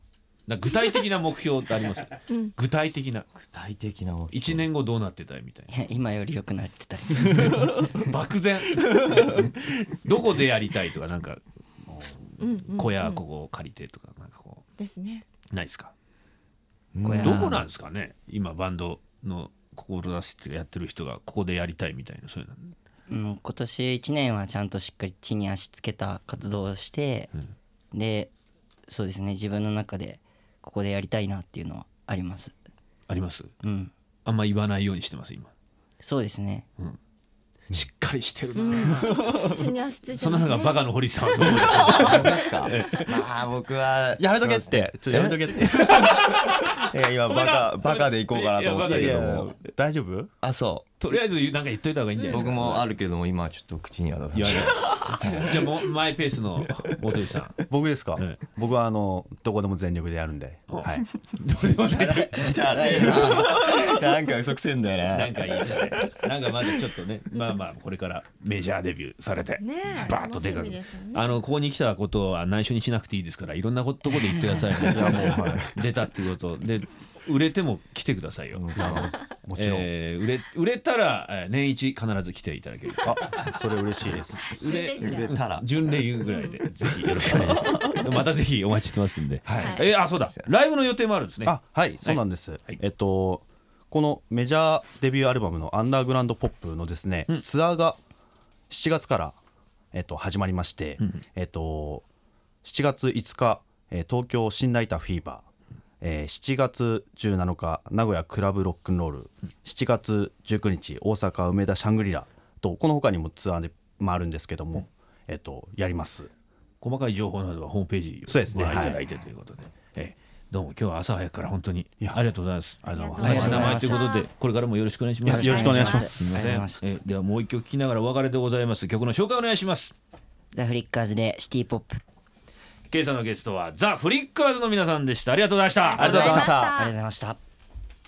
な具体的な目標ってあります、具体的な具体的な一年後どうなってたいみたいないや今より良くなってた り漠然どこでやりたいとかなんか小屋ここを借りてとかなんかこですねうないですかこうやどこなんですかね今バンドの志っていうかやってる人がここでやりたいみたいなそういうのうん今年1年はちゃんとしっかり地に足つけた活動をして、でそうですね自分の中でここでやりたいなっていうのはありますありますうんあんま言わないようにしてます今そうですねしっかりしてるな、地に足ついて そまのす中ねバカの堀さんはどうです かですかまあ僕はやめとけってちょっとやめとけってけいや今バカバカでいこうかなと思ってるいけやども大丈夫あそとりあえずなんか言っといた方がいいんじゃうないです僕かもあるけれども今はちょっと口には出さいやないいやじゃあもうマイペースの元吉さん僕ですか、ええ僕はあのどこでも全力でやるんで、はい、じゃあねなんか嘘くせえんだよなねんかいいですね。なんかまだちょっとね、まあまあこれからメジャーデビューされて、ねえバーッとでか楽しみく、ですねあのここに来たことは内緒にしなくていいですから、いろんなことこで言ってくだ さい、ね。出たっていうことで売れても来てくださいよ。もちろん、 えー売れ売れたらえー年一必ず来ていただける。あそれ嬉しいです売れでたら巡礼ぐらいでぜひよろしくお願いします。 またぜひお待ちしてますんで。えーあそうだ。ライブの予定もあるんですね。あはいそうなんです、いえっとこのメジャーデビューアルバムの「アンダーグラウンドポップ」のですね、ツアーが7月から、えっと、始まりまして、えっと、7月5日、えー東京新ナイターフィーバー、えー7月17日名古屋クラブロックンロール、7月19日大阪梅田シャングリラとこの他にもツアーで回るんですけども、えっと、やります細かい情報などはホームページそうでをすごね覧いただいてということで、ええどうも今日は朝早くから本当にありがとうございます。ありがとうございます名前ということでこれからもよろしくお願いします。よろしくお願いしますねええではもう一曲聴きながらお別れでございます。曲の紹介お願いします。ザ・フリッカーズでシティ・ポップ K さんのゲストはザ・フリッカーズの皆さんでした。ありがとうございました。ありがとうございましたありがとうございました